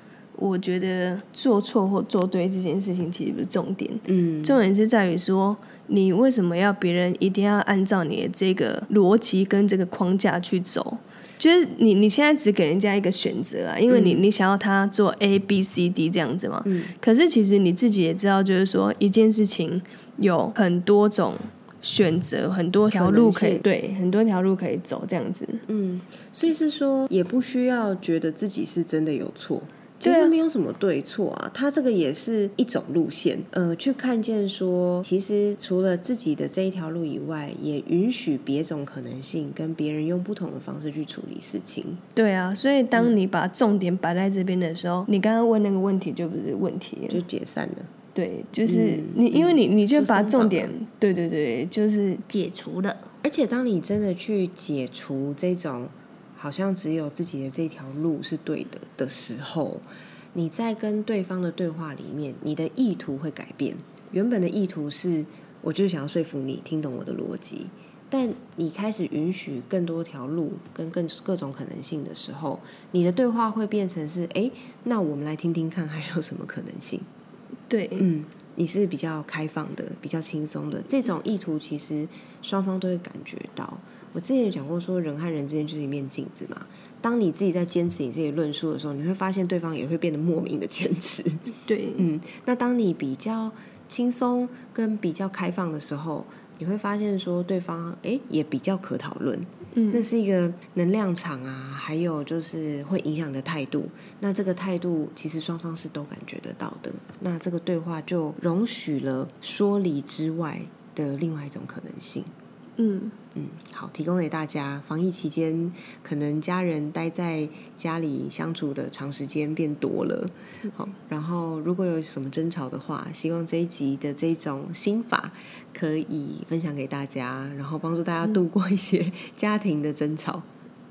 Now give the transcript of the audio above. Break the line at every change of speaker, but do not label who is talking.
我觉得做错或做对这件事情其实不是重点，
嗯，
重点是在于说，你为什么要别人一定要按照你的这个逻辑跟这个框架去走？就是你你现在只给人家一个选择啊，因为
嗯
你、你想要他做 A B C D 这样子嘛。可是其实你自己也知道，就是说一件事情有很多种选择，很多条路可
可能
以
性
对，很多条路可以走这样子。
所以是说，也不需要觉得自己是真的有错。其
对
实
啊
没有什么对错啊，它这个也是一种路线，呃，去看见说，其实除了自己的这一条路以外，也允许别种可能性，跟别人用不同的方式去处理事情。
对啊，所以
嗯
当你把重点摆在这边的时候，你刚刚问那个问题就不是问题了
就解散了。
对，就是你，因为你你就
就
把
松
重
绑
点，对对对，就是解除了。
而且，当你真的去解除这种好像只有自己的这条路是对的的时候，你在跟对方的对话里面，你的意图会改变。原本的意图是，我就是想要说服你听懂我的逻辑，但你开始允许更多条路跟更各种可能性的时候，你的对话会变成是：诶，那我们来听听看还有什么可能性。
对，
嗯，你是比较开放的，比较轻松的，这种意图其实双方都会感觉到。我之前有讲过说，人和人之间就是一面镜子嘛。当你自己在坚持你自己的论述的时候，你会发现对方也会变得莫名的坚持。
对，
嗯，那当你比较轻松跟比较开放的时候，你会发现说对方诶也比较可讨论，
嗯
那是一个能量场啊，还有就是会影响你的态度。那这个态度其实双方是都感觉得到的。那这个对话就容许了说理之外的另外一种可能性。
嗯，
嗯，好，提供给大家。防疫期间，可能家人待在家里相处的长时间变多了。好，然后如果有什么争吵的话，希望这一集的这种心法可以分享给大家，然后帮助大家度过一些 家庭的争吵。